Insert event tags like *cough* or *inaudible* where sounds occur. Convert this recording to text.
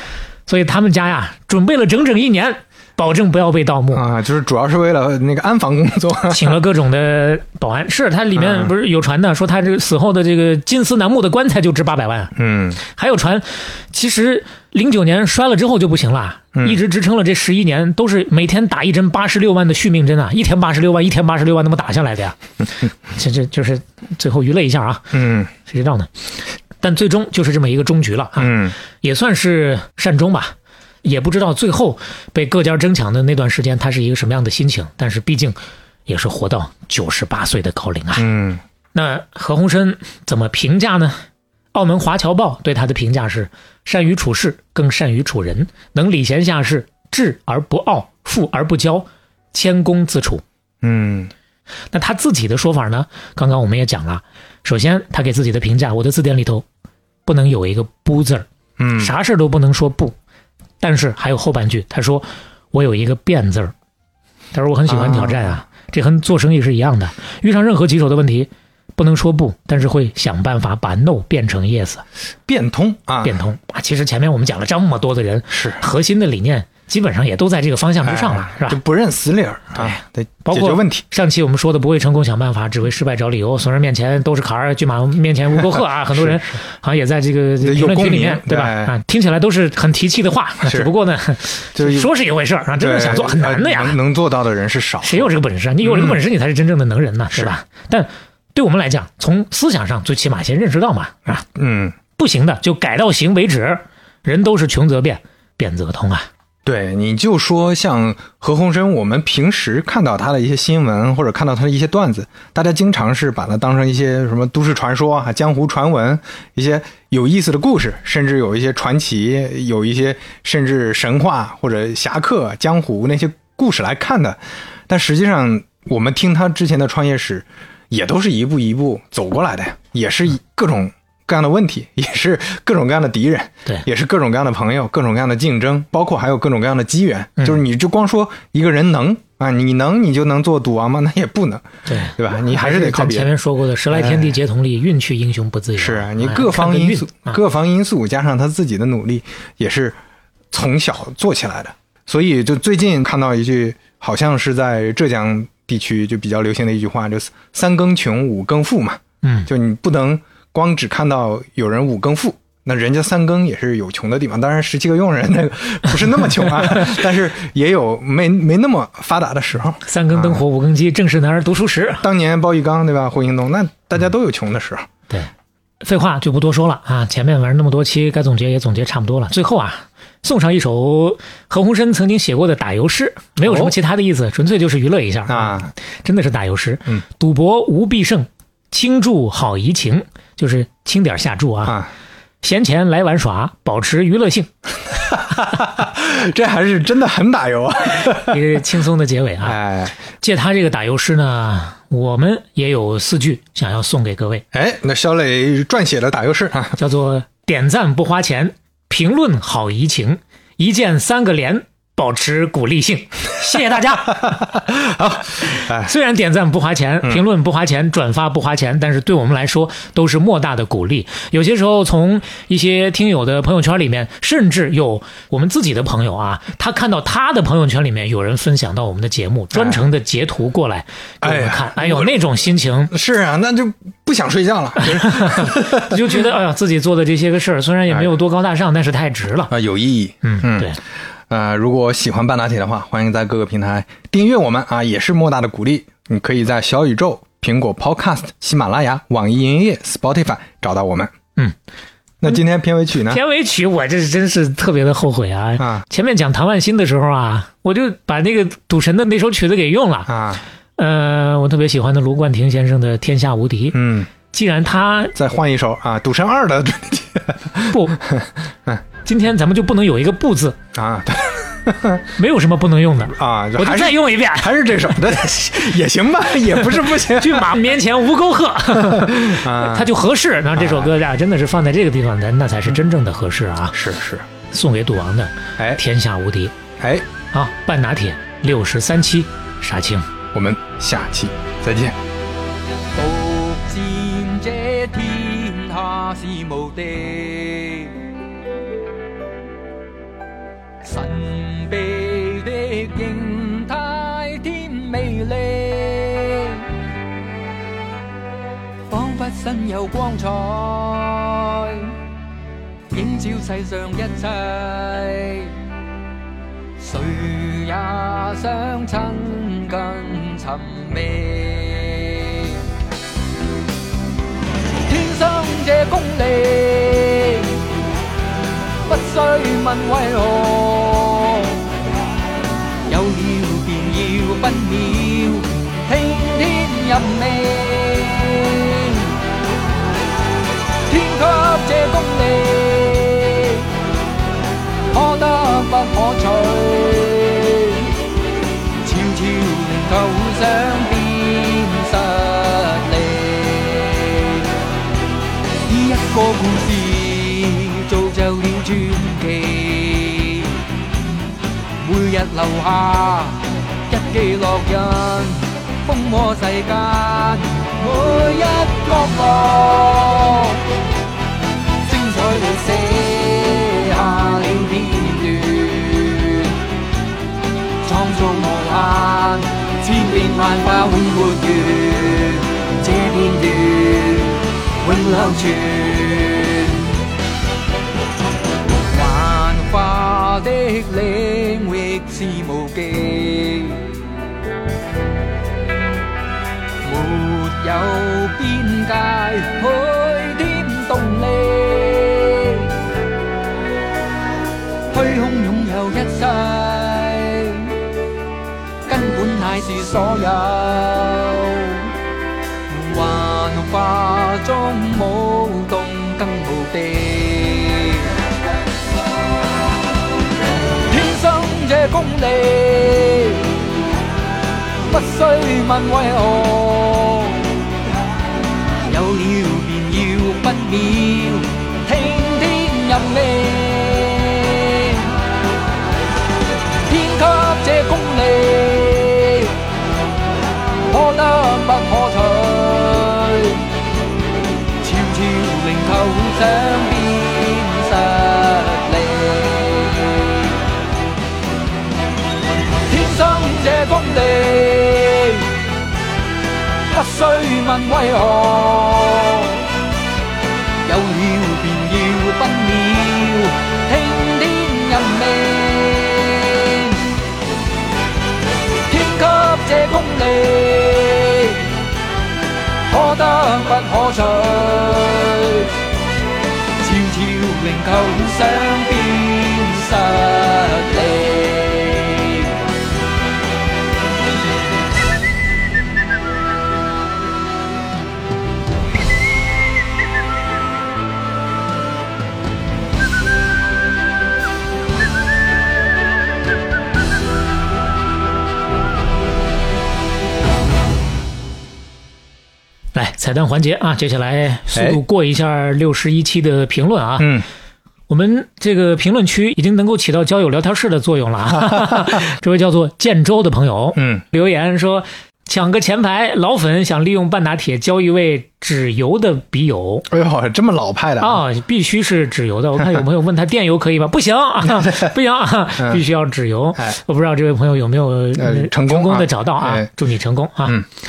所以他们家呀，准备了整整一年，保证不要被盗墓。啊，就是主要是为了那个安防工 *laughs* 作。请了各种的保安，是他里面嗯不是有传的，说他这死后的这个金丝楠木的棺材就值八百万，嗯还有传，其实零九年摔了之后就不行了，嗯一直支撑了这十一年，都是每天打一针八十六万的续命针啊，一天八十六万，一天八十六万那么打下来的呀，这这就是最后娱乐一下啊，嗯谁知道呢？但最终就是这么一个终局了啊，嗯也算是善终吧。也不知道最后被各家争抢的那段时间，他是一个什么样的心情。但是毕竟也是活到九十八岁的高龄啊。嗯那何鸿燊怎么评价呢？澳门《华侨报》对他的评价是：善于处事，更善于处人，能礼贤下士，智而不傲，富而不骄，谦恭自处。嗯那他自己的说法呢？刚刚我们也讲了，首先他给自己的评价，我的字典里头不能有一个不字儿，嗯，啥事儿都不能说不。但是还有后半句，他说我有一个变字儿，他说我很喜欢挑战啊，这和做生意是一样的，遇上任何棘手的问题。不能说不，但是会想办法把 no 变成 yes，变通啊，变通啊！其实前面我们讲了这么多的人，是核心的理念基本上也都在这个方向之上了哎，是吧哎就？不认死理儿啊，得包解括决问题。上期我们说的不会成功想办法，只为失败找理由，怂人面前都是坎儿，骏马面前无沟壑 *laughs* 啊！很多人 *laughs* 好像也在这个对评论区里有面共，鸣对吧？对啊，听起来都是很提气的话，是 *laughs* 只不过呢，就是 *laughs* 说是一回事儿啊，真对正想做很难的呃呀能。能做到的人是少。谁有这个本事啊？你有这个本事，你才是真正的能人呢，是是吧？但对我们来讲，从思想上最起码先认识到嘛，啊，嗯，不行的就改到行为止。人都是穷则变，变则通啊。对，你就说像何鸿燊，我们平时看到他的一些新闻或者看到他的一些段子，大家经常是把它当成一些什么都市传说啊、江湖传闻、一些有意思的故事，甚至有一些传奇，有一些甚至神话或者侠客、江湖那些故事来看的。但实际上，我们听他之前的创业史，也都是一步一步走过来的呀，也是各种各样的问题，也是各种各样的敌人，对也是各种各样的朋友，各种各样的竞争，包括还有各种各样的机缘。嗯就是你就光说一个人能啊，你能你就能做赌王吗？那也不能，对对吧？你还是得靠咱别前人。哎面说过的“时来天地皆同力，运去英雄不自由”。是啊，你哎各方看个因运素，啊各方因素加上他自己的努力，也是从小做起来的。所以就最近看到一句，好像是在浙江地区就比较流行的一句话，就是“三更穷，五更富”嘛。嗯，就你不能光只看到有人五更富，那人家三更也是有穷的地方。当然，十七个佣人那个不是那么 *laughs* 穷啊，但是也有没没那么发达的时候。三更灯火五更鸡，正是男儿读书时。当年包玉刚对吧？霍英东，那大家都有穷的时候。对，废话就不多说了啊，前面玩那么多期，该总结也总结差不多了。最后啊，送上一首何鸿燊曾经写过的打油诗，没有什么哦其他的意思，纯粹就是娱乐一下啊，真的是打油诗。嗯，赌博无必胜，轻注好怡情，就是轻点儿下注啊。啊，闲钱来玩耍，保持娱 *laughs* 乐性，这还是真的很打油啊！一个轻松的结尾啊。哎借他这个打油诗呢，我们也有四句想要送给各位，哎，那肖磊撰写的打油诗啊，叫做“点赞不花钱，评论好怡情，一键三个连”。保持鼓励 *laughs* 性，谢谢大家。哎虽然点赞不花钱，嗯评论不花钱，转发不花钱，但是对我们来说都是莫大的鼓励。有些时候，从一些听友的朋友圈里面，甚至有我们自己的朋友啊，他看到他的朋友圈里面有人分享到我们的节目，专程的截图过来给我哎们呀看，哎呦，那种心情是啊，那就不想睡 *laughs* 觉了你就觉得，哎呀，自己做的这些个事儿，虽然也没哎有多高大上，但是太值了。啊，有意义。嗯，对，呃，如果喜欢半拿铁的话，欢迎在各个平台订阅我们啊，也是莫大的鼓励。你可以在小宇宙、苹果 Podcast、喜马拉雅、网易云音乐、Spotify 找到我们。嗯，那今天片尾曲呢？片尾曲我这真是特别的后悔啊！啊前面讲唐万新的时候啊，我就把那个赌神的那首曲子给用了。啊，呃，我特别喜欢的卢冠廷先生的《天下无敌》，嗯，既然他再换一首啊，《赌神二》的 *laughs* 不，嗯今天咱们就不能有一个不字，啊没有什么不能用的，啊，我就还再是用一遍。还是这首的也行吧，也不是不 *laughs* 行骏马面前无沟壑，啊 *laughs* 它。就合适。然后这首歌啊，真的是放在这个地方的，那才是真正的合适啊！是是，送给赌王的哎《天下无敌》。哎，好，半拿铁六十三期，杀青。我们下期再见。独占这天下是无敌，神秘的形态添魅力，仿佛身有光彩，映照世上一切。谁也想亲近尋味。天生這功力，不需問為何。有要便要，不要，聽天入命。天給這功力。可得不可取，留下一記烙印，風魔世間每一角落，精彩地寫下了片段，創造無限，千變萬化永沒完，這片段永流傳。幻化的領域是無極，沒有邊界去添動力，虛空擁有一切，根本乃是所有。幻化中舞動更無敵。天生這功利，不需問為何。有了便要不秒，聽天由命。天給這功利，可得不可取。悄悄令構想變實力。天生這功力，不需問為何。有了便要不了，聽天人命。天給這功力，可得不可取。悄悄令構想變實力。来彩蛋环节啊，接下来速度过一下六十一期的评论啊。哎嗯，我们这个评论区已经能够起到交友聊天室的作用了啊。 *laughs* 这位叫做建州的朋友嗯，留言说，抢个前排，老粉想利用半打铁交一位纸油的笔友。哎呦，这么老派的啊！啊、必须是纸油的。我看有朋友问他电邮可以吧？不行，啊、不行，啊嗯，必须要纸油哎。我不知道这位朋友有没有呃成功成功啊的找到啊哎？祝你成功啊嗯！